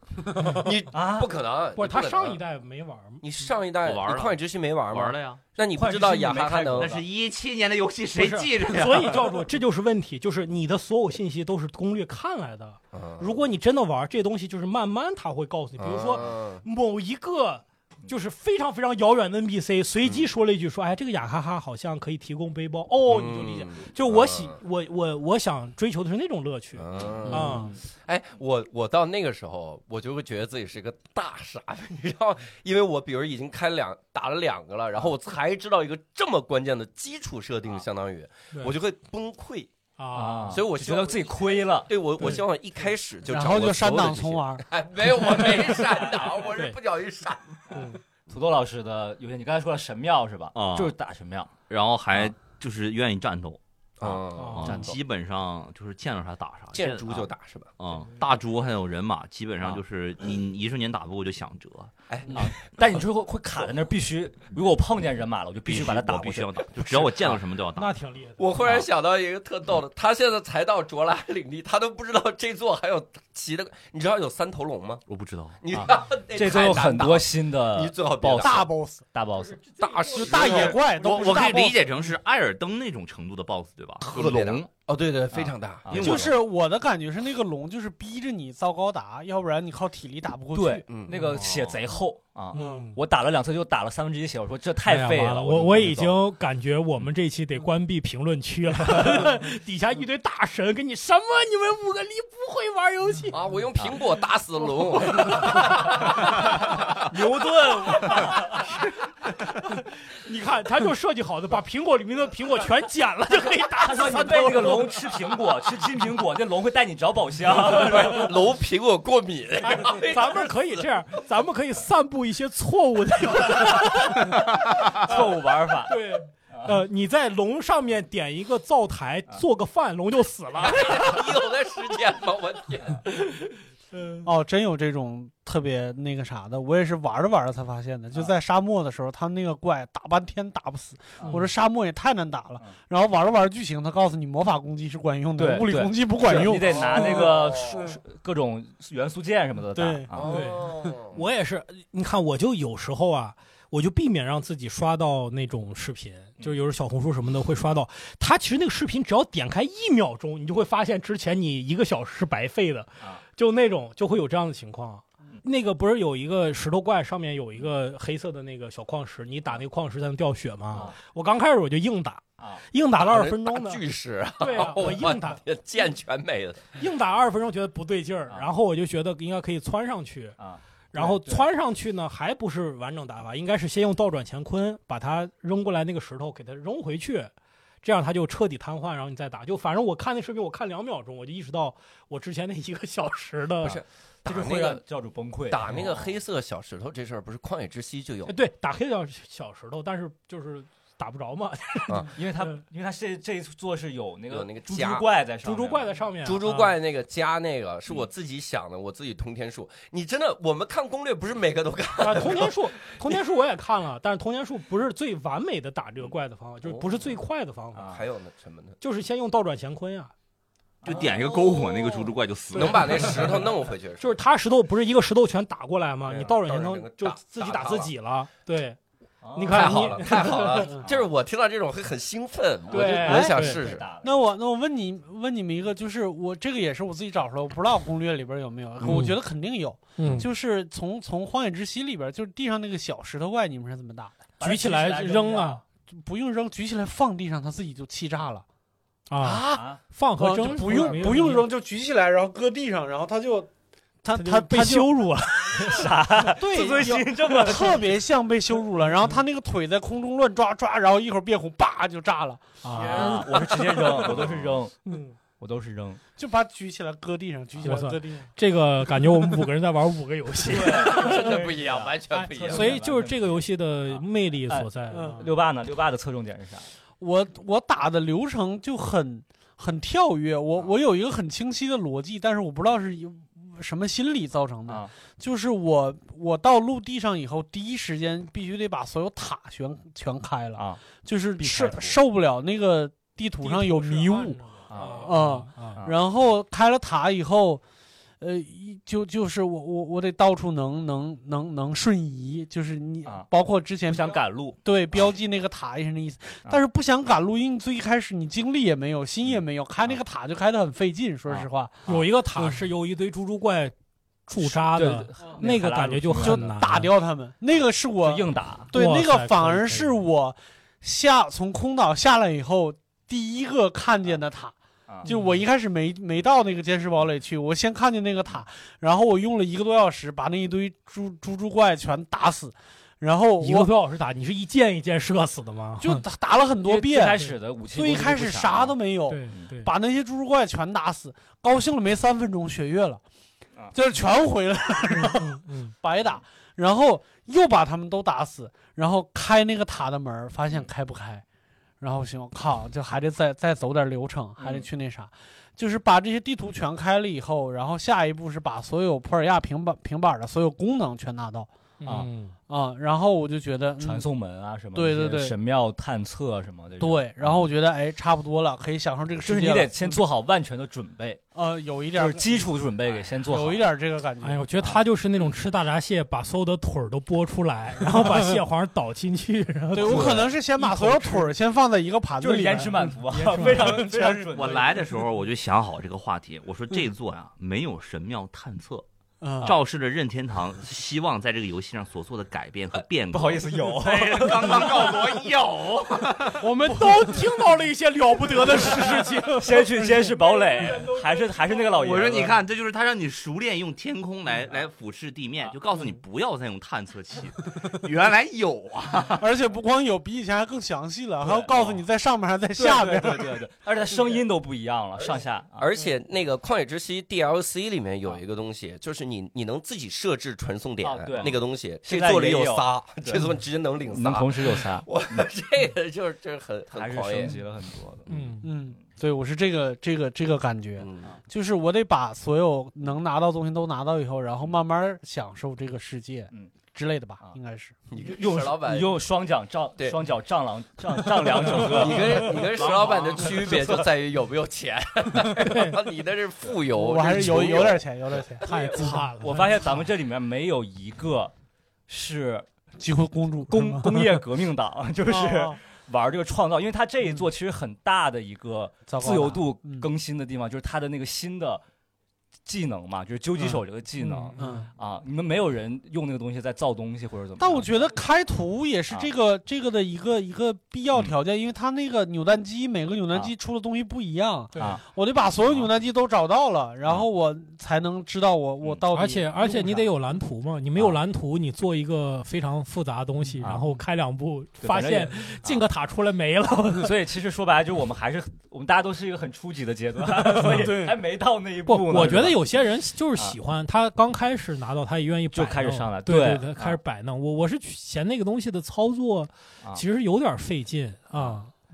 你啊不。可能，不是你他可能上嗯一。代没玩吗？你上一代我玩了你旷野之息没玩吗？玩了呀，那你不知道雅哈哈能那是一七年的游戏，谁不是记着呀？所以教主，这就是问题，就是你的所有信息都是攻略看来的。嗯如果你真的玩这东西，就是慢慢他会告诉你，比如说嗯某一个就是非常非常遥远的 NPC 随嗯机说了一句说，哎，这个雅哈哈好像可以提供背包，哦，你就理解。嗯就我喜我我我想追求的是那种乐趣嗯啊，哎，我我到那个时候，我就会觉得自己是个大傻， 你知道吗，因为我比如已经开两打了两个了，然后我才知道一个这么关键的基础设定，相当于啊对我就会崩溃。啊，所以我就希觉望得自己亏了，对我，我希望一开始就然掌握后就删所有的档这重些。玩儿，哎，没有，我没删档，我是对不小心删。土豆老师的游戏，你刚才说了神庙是吧？啊就是打神庙，然后还就是愿意战斗嗯，啊，战斗基本上就是见着啥打啥，见猪就打是吧？啊，嗯大猪还有人马，基本上啊就是你一瞬间打不过就想辙，哎，但你最后会卡在那儿，必须如果我碰见人马了，我就必须把他打我过必须去要。打，啊就只要我见到什么就要打。那挺厉害的。我忽然想到一个特逗的，他现在才到卓拉领地，他都不知道这座还有骑的，你知道有三头龙吗？我不知道，你知啊道那这太周有难很打多了新你的最好别爆打大 boss，大 boss，大就石大野头怪都我不是我可大以 boss 理解成是艾尔登那种程度的 BOSS 对吧？特别大龙，哦，对对，非常大。啊因为就我是我的感觉是那个龙就是逼着你造高达，要不然你靠体力打不过去。对嗯那个血贼厚啊！哦嗯，我打了两次就打了三分之一血，我说这哎太呀废完了。我我我已经感觉我们这期得关闭评论区了，底下一堆大神跟你什么？你们五个离不会玩游戏，啊！我用苹果打死龙，牛顿，你看他就设计好的，把苹果里面的苹果全剪了就可以打他死说你三被头那个 龙吃苹果，吃金苹果，那龙会带你找宝箱。哎龙苹果过敏。 哎咱们可以这样，咱们可以散布一些错误的游戏错误玩 法，对，呃，你在龙上面点一个灶台，做个饭，龙就死了。你有那时间吗？我天！哦，真有这种特别那个啥的，我也是玩着玩着才发现啊的。就在沙漠的时候，他们那个怪打半天打不死，我说沙漠也太难打了嗯。然后玩着玩着剧情，他告诉你魔法攻击是管用的，对物理对攻击不管你用。得拿那个各种元素键什么的打对啊。对哦哦，我也是，你看，我就有时候啊，我就避免让自己刷到那种视频，就是有时候小红书什么的会刷到。它其实那个视频只要点开一秒钟，你就会发现之前你一个小时是白费的啊，就那种就会有这样的情况。啊那个不是有一个石头怪，上面有一个黑色的那个小矿石，你打那个矿石才能掉血吗啊？我刚开始我就硬打啊，硬打了二十分钟大呢，巨石，对 啊，我硬打，天剑全没了。 硬打二十分钟觉得不对劲儿，啊然后我就觉得应该可以窜上去啊，然后对对窜上去呢还不是完整打法，应该是先用倒转乾坤把它扔过来那个石头给它扔回去，这样它就彻底瘫痪，然后你再打。就反正我看那视频，我看两秒钟，我就意识到我之前那一个小时的不是这打就那会个让教主崩溃。打那个黑色小石头这事儿，不是旷野之息就有哎对打黑小小石头，但是就是打不着 嘛，因为他嗯因为他这这一座是有那个有那个猪夹猪怪在上猪面，猪怪在上面啊，猪猪啊怪那个加那个是我自己想的，我自己通天术。你真的，我们看攻略不是每个都看，啊，通天 术，通天术我也看了，但是通天术不是最完美的打这个怪的方法，就是不是哦最快的方法。啊还有呢什么呢？就是先用倒转乾坤啊呀、就点一个篝火，那个猪猪怪就死能了。把那石头弄回去？就是他石头不是一个石头全打过来吗？对啊你倒转乾倒坤转乾就坤自己打自己了。对，啊，你看太好了，太好了！就是我听到这种会很兴奋，我就对我就想对试试。那那我那我问你问你们一个，就是我这个也是我自己找出来，我不知道攻略里边有没有，我觉得肯定有。嗯就是从从荒野之息里边，就是地上那个小石头怪，你们是怎么打的？举起来扔啊就不用扔，举起来放地上，它自己就气炸了。啊，哦啊，放和啊就扔不用没有不用意义扔，就举起来，然后搁地上，然后它就他就他被他就羞辱了，对自尊有心这么特别像被羞辱了，然后他那个腿在空中乱抓抓，然后一会儿变红，叭就炸了，啊！我是直接扔，我都是扔，嗯，我都是扔。就把他举起来搁地上，举起来我操搁地上，这个感觉我们五个人在玩五个游 戏， 真的不一样，完全不哎一样。所以就是这个游戏的魅力所在。嗯，六八呢？六八的侧重点是啥？我我打的流程就很很跳跃，啊我我有一个很清晰的逻辑，但是我不知道是由什么心理造成的，啊就是我我到陆地上以后，第一时间必须得把所有塔全全开了，啊就是必受开图受不了那个地图上有迷雾啊！啊、啊啊然后开了塔以后。呃，一就就是我我我得到处能能能能瞬移，就是你、啊包括之前不想赶路，对，标记那个塔也是那意思。但是不想赶路，因为最一开始你精力也没有，心也没啊有，开那个塔就开得很费劲。说实话，有一个塔是由一堆猪猪怪驻扎对的，，对那个感觉就就就很难打掉他们。那个是我就硬打，对哇那塞个反可以可而以是我下从空岛下来以后第一个看见的塔。啊就我一开始没没到那个监视堡垒去，我先看见那个塔，然后我用了一个多小时把那一堆猪猪猪怪全打死，然后一个我多小时打，你是一箭一箭射死的吗？就打打了很因多为最开遍，始的武器最攻一击开不始强啥都没有，对对，把那些猪猪怪全打死，高兴了没三分钟，血月了啊，就是全回来了，嗯嗯白打，然后又把他们都打死，然后开那个塔的门儿，发嗯现开不开，然后行，我靠，就还得再再走点流程，还嗯得去那啥，就是把这些地图全开了以后，然后下一步是把所有普尔亚平板平板的所有功能全拿到嗯啊嗯啊、然后我就觉得、嗯传送门啊什么，对对这些对神庙探测啊什么的，嗯对，然后我觉得哎，差不多了，可以享受这个就是世你界了。得先做好万全的准备，呃，有一点就儿是基础准备给先做好，有一点儿这个感觉。哎呀，我觉得他就是那种吃大闸蟹，把所有的腿儿都剥出来，然后把蟹黄倒进去，然后对我可能是先把所有腿儿先放在一个盘子就里是边，延迟满足啊延迟满，足非常非常准。我来的时候我就想好这个话题，我说这座呀、没有神庙探测，嗯，肇事的任天堂希望在这个游戏上所做的改变和变不革。好意思， 有哎，刚刚告诉我有，我们都听到了一些了不得的事情。先去监视堡垒，还是还是那个老爷子。我说你看，这就是他让你熟练用天空来来俯视地面，就告诉你不要再用探测器。原来有啊，而且不光有，比以前还更详细了，还要告诉你在上面还在下哦对面。对对 对，而且它声音都不一样了，上下啊而且那个《旷野之息》DLC 里面有一个东西，就是你你能自己设置传送点啊对，那个东西，这现在座里也有仨，对这座直接能领能仨。同时有仨，我 这个就是就是很还很是狂升野，级了很多的。嗯，嗯，对，我是这个这个这个感觉，嗯，就是我得把所有能拿到东西都拿到以后，然后慢慢享受这个世界，嗯之类的吧啊，应该是。你跟用石老板你用双脚丈对双脚丈量丈 丈量整个，你跟你跟石老板的区别就在于有没 有钱，你的是富有，我还这是穷有游有点钱，有点 钱，太惨了。我发现咱们这里面没有一个是几乎公嗯主工工业革命党， 就不哦是玩这个创造，因为它这一嗯座其实很大的一个自由度更新的地方，就是它的那个新的技能嘛，就是狙击手这个技能。嗯。啊，你们没有人用那个东西在造东西或者怎么样？但我觉得开图也是啊嗯这个、这个的一个一个必要条件，因为它那个扭蛋机每个扭蛋机出的东西不一样，对啊我得把所有扭蛋机都找到了，然后我才能知道我我嗯到底。而且而且你得有蓝图嘛，你没有蓝图，你做一个非常复杂的东西，啊然后开两步，对发反正也啊现进个塔出来没了。 所以其实说白了，就是我们还是我们大家都是一个很初级的阶 段，所以还没到那一不，步呢。我觉得是吧有些人就是喜欢，他刚开始拿到，他也愿意摆啊就弄开始上来对对对，啊他开始摆弄。我我是嫌那个东西的操作啊其实有点费劲啊，